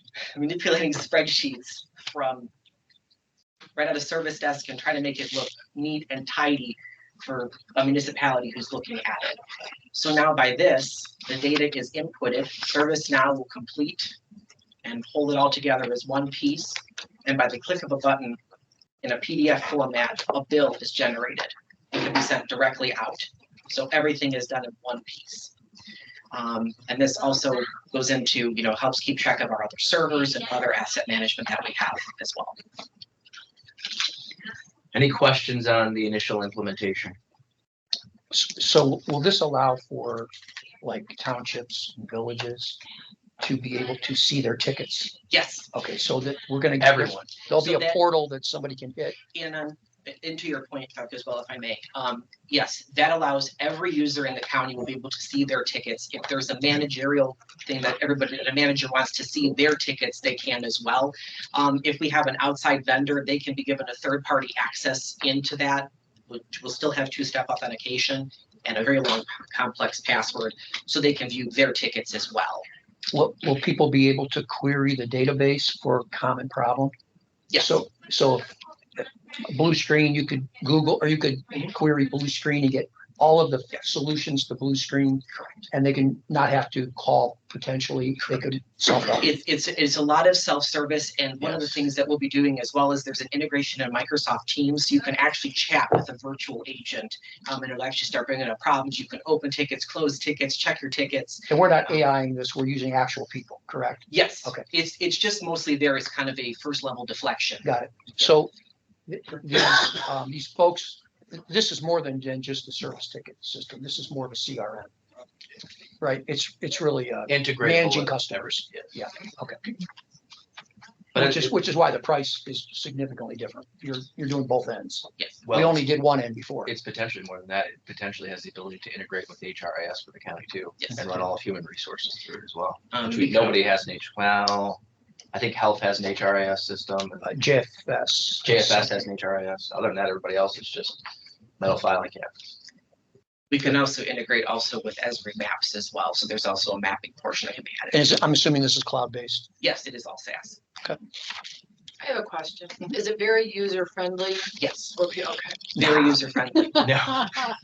manipulating spreadsheets from right at a service desk and trying to make it look neat and tidy for a municipality who's looking at it. So now by this, the data is inputted, ServiceNow will complete and hold it all together as one piece. And by the click of a button in a PDF format, a bill is generated. It can be sent directly out. So everything is done in one piece. Um, and this also goes into, you know, helps keep track of our other servers and other asset management that we have as well. Any questions on the initial implementation? S- So will this allow for like townships, and villages to be able to see their tickets? Yes, Okay, so that we're gonna. Everyone. There'll be So a that- portal that somebody can hit. and um, and to your point, Chuck, as well, if I may, um, yes, that allows every user in the county will be able to see their tickets. If there's a managerial thing that everybody, a manager wants to see their tickets, they can as well. Um, if we have an outside vendor, they can be given a third-party access into that, which will still have two-step authentication and a very long, complex password, so they can view their tickets as well. Will, will people be able to query the database for a common problem? Yes. So, so if Blue Screen, you could Google, or you could query Blue Screen and get all of the solutions to Blue Screen. Correct. And they can not have to call potentially, they could solve that. It's, it's, it's a lot of self-service and one of the Yes. things that we'll be doing as well is there's an integration in Microsoft Teams. so You can actually chat with a virtual agent. Um, and it'll actually start bringing up problems. You can open tickets, close tickets, check your tickets. And we're not AIing this, we're using actual people, correct? Yes. Okay. It's, it's just mostly there as kind of a first level deflection. Got it. So th- these, um, these folks, th- this is more than, than just the service ticket system. This is more of a CRM. Right? It's, it's really, uh, Integrate. managing all- customers, Yes. Yeah, okay. But which it- is, which is why the price is significantly different. You're, you're doing both ends. Yes. We well, only did one end before. it's potentially more than that. It potentially has the ability to integrate with HRIS for the county too. Yes. And run all of human resources through it as well. Um, Which we- nobody has an H, well, I think health has an HRIS system, and Uh, like JFS. JFS has an HRIS. Other than that, everybody else is just metal filing cabinets. We can also integrate also with Esri maps as well. So there's also a mapping portion that can be And added. is it- I'm assuming this is cloud-based. Yes, it is all SaaS. I have a question. Is it very user friendly? Yes. Okay. Very user friendly. No.